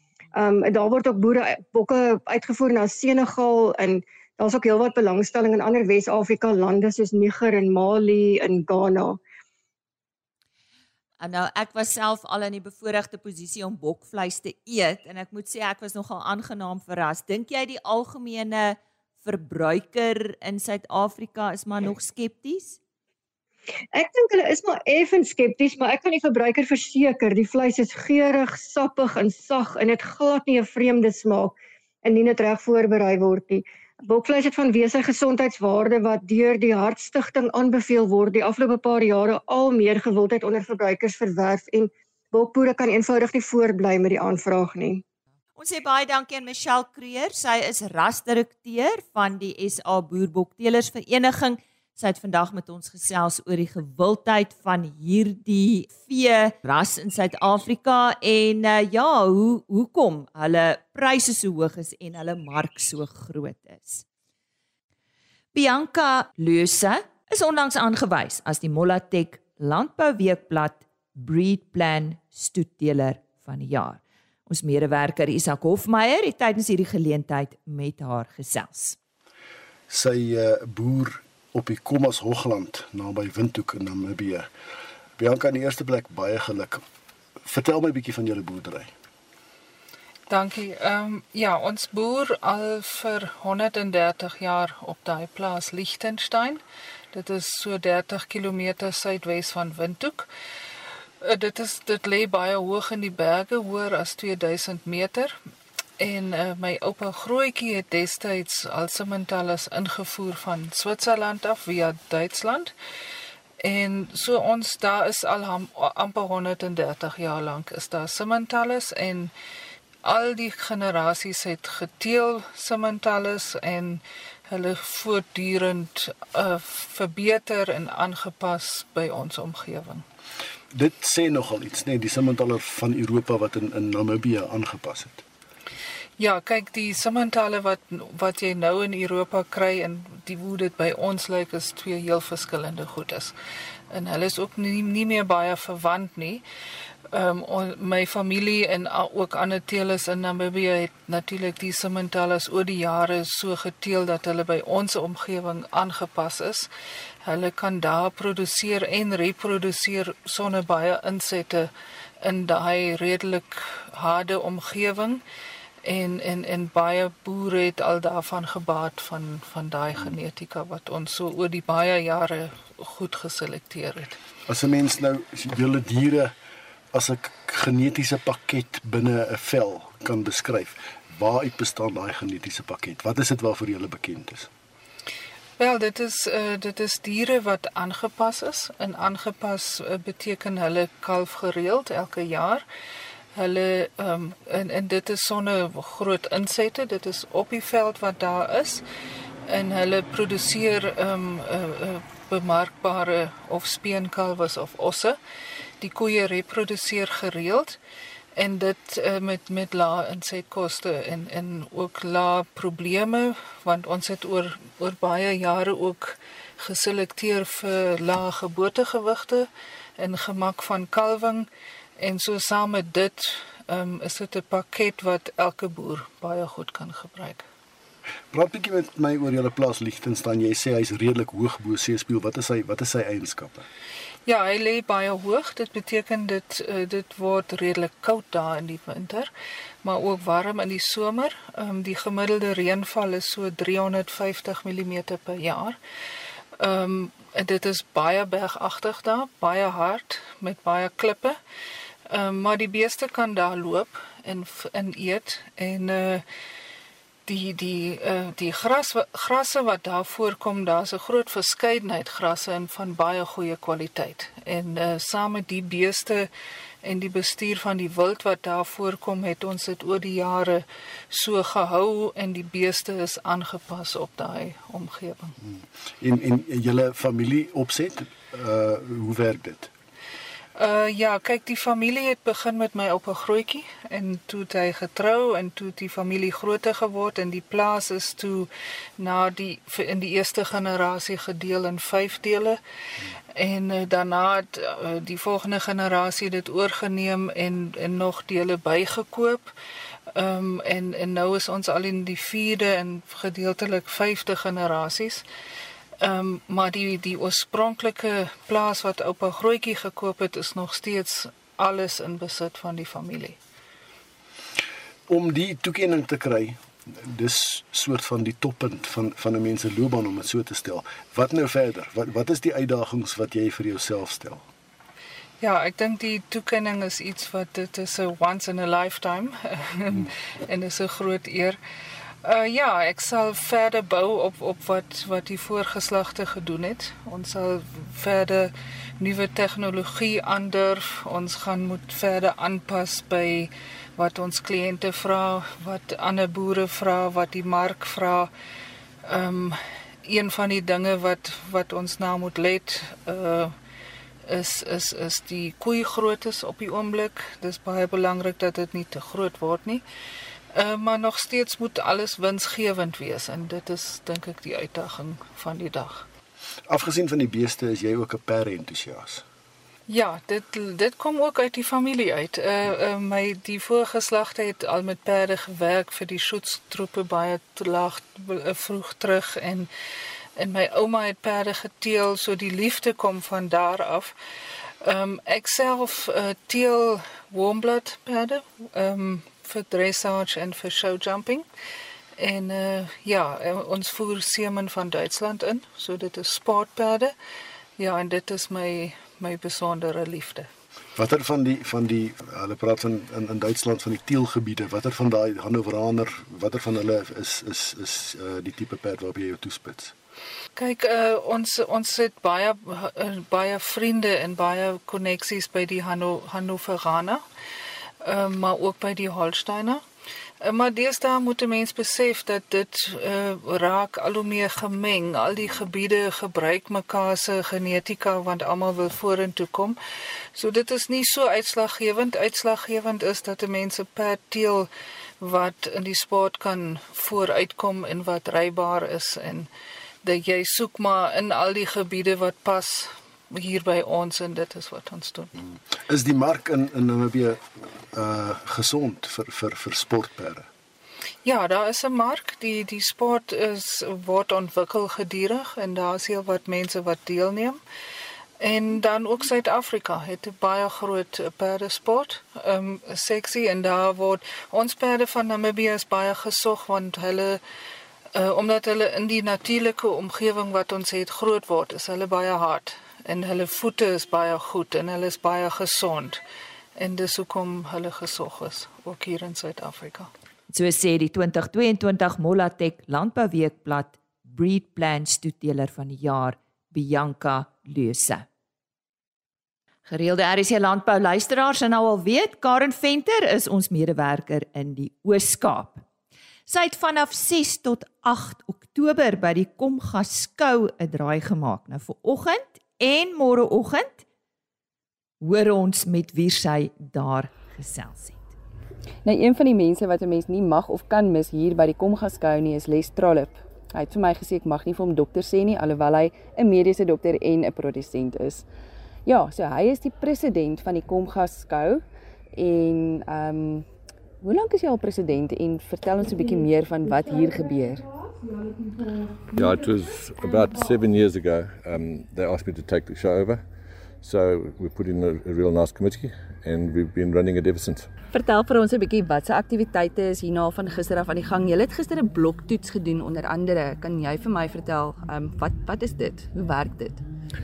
Ehm um, daar word ook boere bokke uitgevoer na Senegal en daar's ook heelwat belangstelling in ander Wes-Afrika lande soos Niger en Mali en Ghana. En nou ek was self al in die bevoordeelde posisie om bokvleis te eet en ek moet sê ek was nogal aangenaam verras. Dink jy die algemene verbruiker in Suid-Afrika is maar nog skepties? Ek dink hulle is maar effens skepties, maar ek kan die verbruiker verseker, die vleis is geurig, sappig en sag en dit glad nie 'n vreemde smaak indien dit reg voorberei word nie. Bokvleis het vanweë sy gesondheidswaarde wat deur die Hartstigting aanbeveel word, die afgelope paar jare al meer gewildheid onder verbruikers verwerf en bokboere kan eenvoudig nie voortbly met die aanvraag nie. Ons sê baie dankie aan Michelle Creer. Sy is rasdirekteur van die SA Boerbokteelers Vereniging. Sy het vandag met ons gesels oor die gewildheid van hierdie vee ras in Suid-Afrika en uh, ja, hoe hoekom hulle pryse so hoog is en hulle mark so groot is. Bianca Luse is onlangs aangewys as die Molatek Landbouweekblad Breed Plan stoetdeler van die jaar. Ons medewerker Isak Hofmeyer het tydens hierdie geleentheid met haar gesels. Sy uh, boer op die Kommas Hoogland naby Windhoek in Namibië. Bianca in die eerste plek baie geluk. Vertel my 'n bietjie van julle boerdery. Dankie. Ehm um, ja, ons boer al vir 130 jaar op daai plaas Lichtenstein. Dit is so 30 km suidwes van Windhoek. Uh, dit is dit lê baie hoog in die berge, hoër as 2000 meter En uh, my oupa Grootjie het destyds al Simmentalers ingevoer van Switserland af via Duitsland. En so ons daar is al am, amper 130 jaar lank is daar Simmentalers en al die generasies het geteel Simmentalers en hulle voortdurend uh, verbeter en aangepas by ons omgewing. Dit sê nogal iets, nee, die Simmentaler van Europa wat in in Namibië aangepas het. Ja, kyk die Simmentaler wat wat jy nou in Europa kry en die hoe dit by ons lyk is twee heel verskillende goedes. En hulle is ook nie nie meer baie verwant nie. Ehm um, my familie en ook ander teelers in Namibië het natuurlik die Simentalas oor die jare so geteel dat hulle by ons omgewing aangepas is. Hulle kan daar produseer en reproduseer sonder baie insette in daai redelik harde omgewing en en en baie boere het al daarvan gebaat van van daai genetika wat ons so oor die baie jare goed geselekteer het. As 'n mens nou julle diere as 'n genetiese pakket binne 'n vel kan beskryf, waaruit bestaan daai genetiese pakket? Wat is dit waarvoor jy bekend is? Wel, dit is uh, dit is diere wat aangepas is. En aangepas uh, beteken hulle kalf gereeld elke jaar. Hulle ehm um, en en dit is sonder groot insette. Dit is op die veld wat daar is. En hulle produseer ehm um, uh, uh, bemarkbare of speenkalwes of osse. Die koeie reproduseer gereeld en dit uh, met met lae insetkoste en en ook lae probleme want ons het oor oor baie jare ook geselekteer vir lae geboortegewigte en gemak van kalwing en so saam met dit um, is dit 'n pakket wat elke boer baie goed kan gebruik. Praat bietjie met my oor julle plaas Lichtenstein. Jy sê hy's redelik hoog bo seespieël. Wat is sy wat is sy eienskappe? Ja, hy lê baie hoog. Dit beteken dit uh, dit word redelik koud daar in die winter, maar ook warm in die somer. Ehm um, die gemiddelde reënval is so 350 mm per jaar. Ehm um, en dit is baie bergagtig daar, baie hard met baie klippe. Ehm um, maar die beeste kan daar loop en en eet en uh die die uh die gras grasse wat daar voorkom, daar's 'n groot verskeidenheid grasse en van baie goeie kwaliteit. En uh saam met die beeste en die bestuur van die wild wat daar voorkom, het ons dit oor die jare so gehou en die beeste is aangepas op daai omgewing. In in julle familie opset, uh hoe werk dit? Uh ja, kyk die familie het begin met my op 'n grootjie en toe het hy getrou en toe die familie groter geword en die plaas is toe na die in die eerste generasie gedeel in 5 dele. En uh, daarna het uh, die volgende generasie dit oorgeneem en en nog dele bygekoop. Ehm um, en en nou is ons al in die 4de en gedeeltelik 5de generasies. Ehm um, maar die die oorspronklike plaas wat oupa Grootjie gekoop het is nog steeds alles in besit van die familie. Om die toekenning te kry, dis soort van die toppunt van van 'n mens se loopbaan om dit so te stel. Wat nou verder? Wat wat is die uitdagings wat jy vir jouself stel? Ja, ek dink die toekenning is iets wat dit is 'n once in a lifetime en dit is 'n groot eer. Uh ja, ek sal verder bou op op wat wat die voorgeslagte gedoen het. Ons sal verder nuwe tegnologie aandurf. Ons gaan moet verder aanpas by wat ons kliënte vra, wat ander boere vra, wat die mark vra. Ehm um, een van die dinge wat wat ons nou moet let uh is is is die koei groottes op die oomblik. Dis baie belangrik dat dit nie te groot word nie. Uh, maar nog steeds moet alles winsgewend wees en dit is dink ek die uitdaging van die dag. Afgesien van die beeste is jy ook 'n perde entoesias. Ja, dit dit kom ook uit die familie uit. Uh, uh my die voorgeslagte het al met perde gewerk vir die skoutstroepe baie laag vroeg terug en en my ouma het perde geteel, so die liefde kom van daar af. Ehm um, ek self uh, teel warmblood perde. Ehm um, vir dressage en vir show jumping. En uh ja, ons voer seemen van Duitsland in, so dit is sportperde. Ja, en dit is my my besondere liefde. Watter van die van die hulle praat van in in Duitsland van die teelgebiede, watter van daai Hannoveraner, watter van hulle is is is uh die tipe perd waarop jy jou toespits? Kyk, uh, ons ons het baie uh, baie vriende en baie koneksies by die Hanno Hannoveraner uh, maar ook by die Holsteiner. Uh, maar deesdae moet 'n mens besef dat dit uh, raak al hoe meer gemeng. Al die gebiede gebruik mekaar se genetika want almal wil vorentoe kom. So dit is nie so uitslaggewend. Uitslaggewend is dat 'n mens 'n perd teel wat in die sport kan vooruitkom en wat rybaar is en dat jy soek maar in al die gebiede wat pas hier by ons en dit is wat ons doen. Is die mark in in Namibië uh gesond vir vir vir sportperde? Ja, daar is 'n mark. Die die sport is word ontwikkel gedurig en daar is heel wat mense wat deelneem. En dan ook Suid-Afrika het 'n baie groot perdesport. Ehm um, sexy en daar word ons perde van Namibië is baie gesog want hulle uh, omdat hulle in die natuurlike omgewing wat ons het groot word, is hulle baie hard en hulle voete is baie goed en hulle is baie gesond. En dis hoekom hulle gesog is ook hier in Suid-Afrika. So sê die 2022 Molatek Landbouweekblad Breed Plans toeteler van die jaar Bianca Leuse. Gereelde RC landbou luisteraars en nou al weet Karen Venter is ons medewerker in die Oos-Kaap. Sy het vanaf 6 tot 8 Oktober by die Komga skou 'n draai gemaak. Nou vir oggend en môreoggend hoor ons met wie sy daar gesels het. Nou een van die mense wat 'n mens nie mag of kan mis hier by die Komga skou nie is Les Trollip. Hy het vir my gesê ek mag nie vir hom dokter sê nie alhoewel hy 'n mediese dokter en 'n produsent is. Ja, so hy is die president van die Komgas skou en ehm um, hoe lank is hy al president en vertel ons 'n bietjie meer van wat hier gebeur? Yeah, it was about seven years ago. Um, they asked me to take the show over. So we put in a, a real nice committee and we've been running it ever since. Vertel vir ons 'n bietjie watse aktiwiteite is hierna van gister af aan die gang. Jy het gister 'n bloktoets gedoen onder andere. Kan jy vir my vertel, ehm um, wat wat is dit? Hoe werk dit?